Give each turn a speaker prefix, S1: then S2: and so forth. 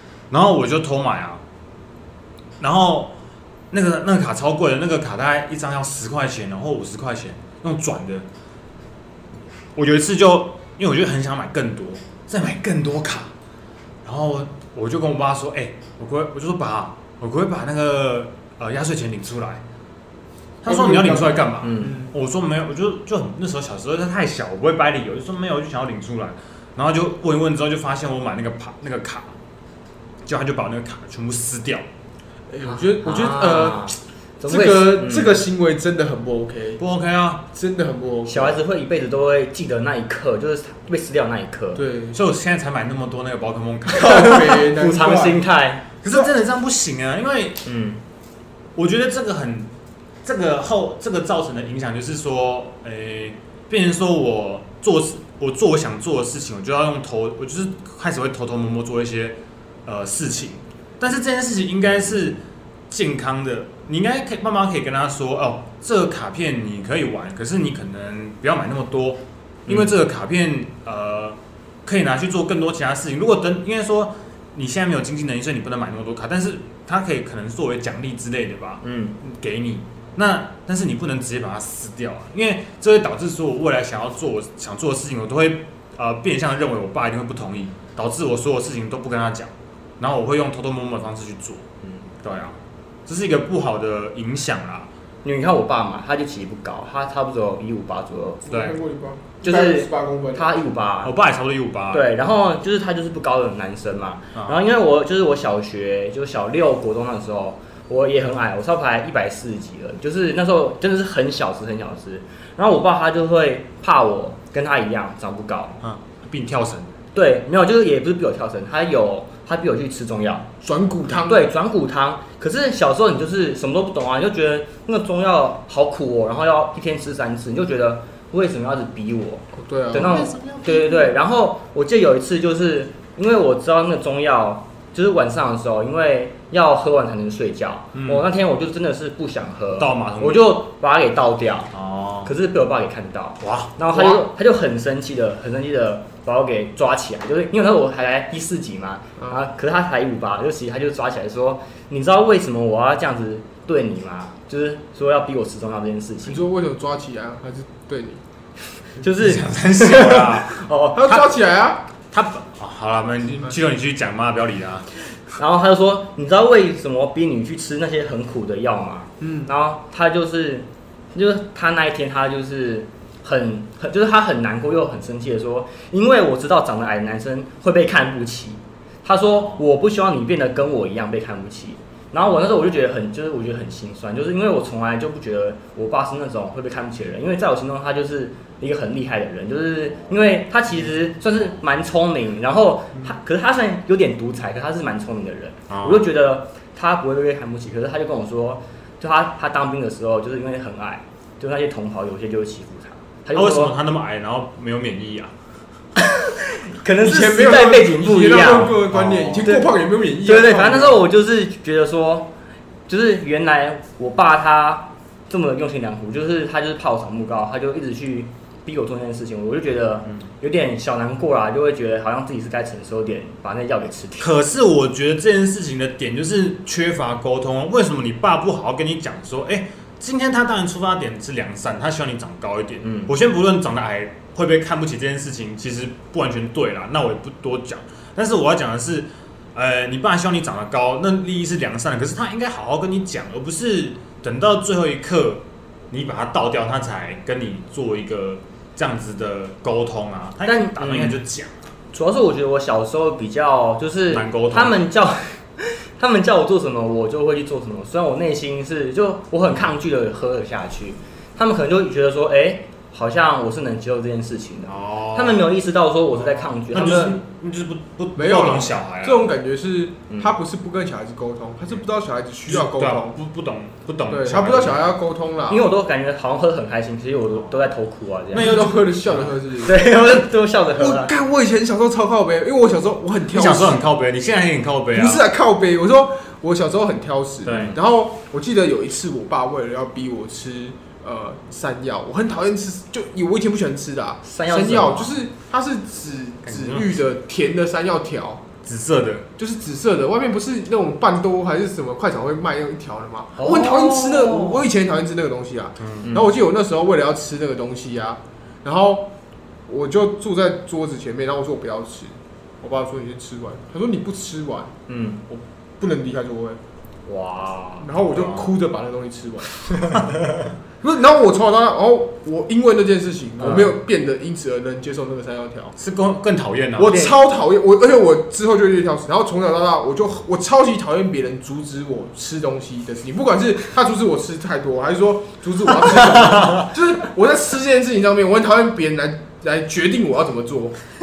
S1: 然后我就偷买啊，然后那个那个卡超贵的，那个卡大概一张要十块钱，然后五十块钱用转的。我有一次就因为我就很想买更多，再买更多卡，然后我就跟我爸说：“哎、我可不可以我就说爸，我可不可以把那个呃压岁钱领出来？”他说：“你要领出来干嘛？”
S2: 嗯，
S1: 我说没有，我就就很那时候小时候他太小，我不会掰理由，就说没有，我就想要领出来，然后就问一问之后就发现我买那个卡那个卡，就他就把那个卡全部撕掉，
S3: 哎、我觉得，我觉得，呃，
S2: 啊，怎么
S3: 这
S2: 会
S3: 个
S2: 嗯
S3: 这个行为真的很不 OK，
S1: 不 OK 啊，
S3: 真的很不 OK。
S2: 嗯小孩子会一辈子都会记得那一刻，就是被撕掉那一刻，
S3: 对，
S1: 所以我现在才买那么多那个宝可梦卡，
S3: 靠北
S2: 补偿。
S3: 难
S2: 心态。
S1: 可是真的这样不行啊，因为
S2: 嗯，
S1: 我觉得这个很，这个后这个造成的影响就是说，诶、变成说我做事，我做我想做的事情，我就要用头，我就是开始会偷偷摸摸做一些呃事情，但是这件事情应该是健康的，你应该可以慢慢可以跟他说，哦，这个卡片你可以玩，可是你可能不要买那么多，因为这个卡片呃可以拿去做更多其他事情。如果等应该说你现在没有经济能力，所以你不能买那么多卡，但是它可以可能作为奖励之类的吧。
S2: 嗯，
S1: 给你。那但是你不能直接把它撕掉啊，因为这会导致说我未来想要做我想做的事情，我都会呃变相地认为我爸一定会不同意，导致我所有事情都不跟他讲，然后我会用偷偷摸摸的方式去做。
S2: 嗯，
S1: 对啊，这是一个不好的影响啦。
S2: 因为你看我爸嘛，他就其实不高，他差不多一五八左右，
S3: 怪
S1: 对，
S2: 就是
S3: 十八公分。
S2: 他一五八
S1: 我，爸也差不多一五
S3: 啊
S1: 八。
S2: 对，然后就是他就是不高的男生嘛，
S1: 啊，
S2: 然后因为我就是我小学就小六国中那时候，我也很矮，我超排一百四十几了，就是那时候真的是很小只很小只，然后我爸他就会怕我跟他一样长不高，
S1: 嗯，比你跳绳。
S2: 对，没有就是也不是逼我跳绳，他有他逼我去吃中药。
S3: 转骨汤，
S2: 对，转骨汤。可是小时候你就是什么都不懂啊，你就觉得那个中药好苦哦，然后要一天吃三次，你就觉得为什么要一直逼我？
S3: 对啊
S2: 对，那种，对对对。然后我记得有一次，就是因为我知道那个中药，就是晚上的时候，因为要喝完才能睡觉。
S1: 嗯
S2: 我那天我就真的是不想喝，
S1: 倒马桶里
S2: 我就把它给倒掉，
S1: 哦，
S2: 可是被我爸给看到，
S1: 哇，
S2: 然后他
S3: 哇
S2: 就他就很生气的，很生气的把我给抓起来，就是因为那时候我还来第四级嘛，
S3: 嗯
S2: 啊，可是他才一五八，就其实他就抓起来说，你知道为什么我要这样子对你吗？就是说要逼我吃中药这件事
S3: 你
S2: 情，
S3: 说为什么抓起来啊？还是对你？
S2: 就是
S1: 很小啦。
S2: 哦，
S3: 他要抓起来啊！
S1: 他本啊好了，我们七六你继续讲嘛，不要理他。
S2: 然后他就说，你知道为什么逼你去吃那些很苦的药吗？
S3: 嗯，
S2: 然后他就是，就是他那一天他就是很很，就是他很难过又很生气的说，因为我知道长得矮的男生会被看不起，他说我不希望你变得跟我一样被看不起。然后我那时候我就觉得很，就是我觉得很心酸，就是因为我从来就不觉得我爸是那种会被看不起的人，因为在我心中他就是一个很厉害的人，就是因为他其实算是蛮聪明，然后他可是他虽然有点独裁，可是他是蛮聪明的人，
S1: 哦
S3: 啊
S2: 我就觉得他不会被看不起，可是他就跟我说，就他他当兵的时候，就是因为很矮，就那些同袍有些就会欺负他，他
S1: 他
S2: 就
S1: 为什么
S3: 啊
S2: 说
S1: 他那么矮，然后没有免疫啊？
S2: 可能
S3: 以
S2: 是
S3: 前没
S2: 时
S3: 有
S2: 代背景不一
S3: 以前没有
S2: 样
S3: 这，个观
S1: 哦
S3: 念，以前过胖也没有免疫啊。
S2: 对对，反正那时候我就是觉得说，就是原来我爸他这么用心良苦，就是他就是怕我长不高，他就一直去逼我做那件事情，我就觉得
S1: 嗯
S2: 有点小难过啦，就会觉得好像自己是该承受一点，把那药给吃掉。
S1: 可是我觉得这件事情的点就是缺乏沟通啊。为什么你爸不好好跟你讲说，哎、今天他当然出发点是良善，他希望你长高一点。
S2: 嗯
S1: 我先不论长得矮会不会看不起这件事情，其实不完全对啦，那我也不多讲。但是我要讲的是，呃，你爸希望你长得高，那利益是良善的，可是他应该好好跟你讲，而不是等到最后一刻你把它倒掉，他才跟你做一个这样子的沟通啊。他
S2: 但
S1: 打算应该就讲。
S2: 主要是我觉得我小时候比较就是
S1: 难沟通
S2: 他们叫 他们叫我做什么，我就会去做什么。虽然我内心是就我很抗拒的喝了下去，他们可能就觉得说，哎、好像我是能接受这件事情的。
S1: 哦
S2: 嗯他们没有意识到说我是在抗拒，
S1: 那
S2: 他
S1: 你
S2: 们
S1: 就是你就是不不不
S3: 没有
S1: 不
S3: 啦
S1: 懂小孩啊，
S3: 这种感觉是
S2: 嗯，
S3: 他不是不跟小孩子沟通，他是不知道小孩子需要沟
S1: 对啊
S3: 通，
S1: 不不懂不懂，
S3: 对他不知道小孩要沟通啦
S2: 因。为我都感觉好像喝得很开心，其实我都都在偷哭啊这
S3: 那
S2: 样。
S3: 又都喝着笑着喝是不是？
S2: 对，我就都笑着 喝
S3: 我
S2: 啊。
S3: 看我以前小时候超靠背，因为我小时候我很
S1: 你
S3: 挑食
S1: 小时候很靠背，你现在也很靠背啊，
S3: 不是啊靠背，我说我小时候很挑食。
S1: 对
S3: 然后我记得有一次，我爸为了要逼我吃呃山药，我很讨厌吃，就我以前不喜欢吃的、啊、
S2: 山药是
S3: 山
S2: 什么
S3: 药就是它是紫
S1: 感觉
S3: 紫绿的甜的山药条，
S1: 紫色的，
S3: 就是紫色的，外面不是那种半多还是什么快炒会卖那种一条的吗？
S2: 哦
S3: 我很讨厌吃那个，我我以前很讨厌吃那个东西啊。
S1: 嗯，
S2: 嗯
S3: 然后我记得我那时候为了要吃那个东西啊，然后我就坐在桌子前面，然后我说我不要吃，我爸说你先吃完，他说你不吃完
S2: 嗯，
S3: 不能离开座位，
S2: 哇，
S3: 然后我就哭着把那东西吃完。不是，然后我从小到大，然后我因为那件事情，
S2: 嗯
S3: 我没有变得因此而能接受那个三幺条。
S1: 是更更讨厌啊，
S3: 我超讨厌我，而且我之后就越挑食，然后从小到大，我就我超级讨厌别人阻止我吃东西的事情，不管是他阻止我吃太多，还是说阻止我要吃什么， 就是我在吃这件事情上面，我很讨厌别人来来决定我要怎么做。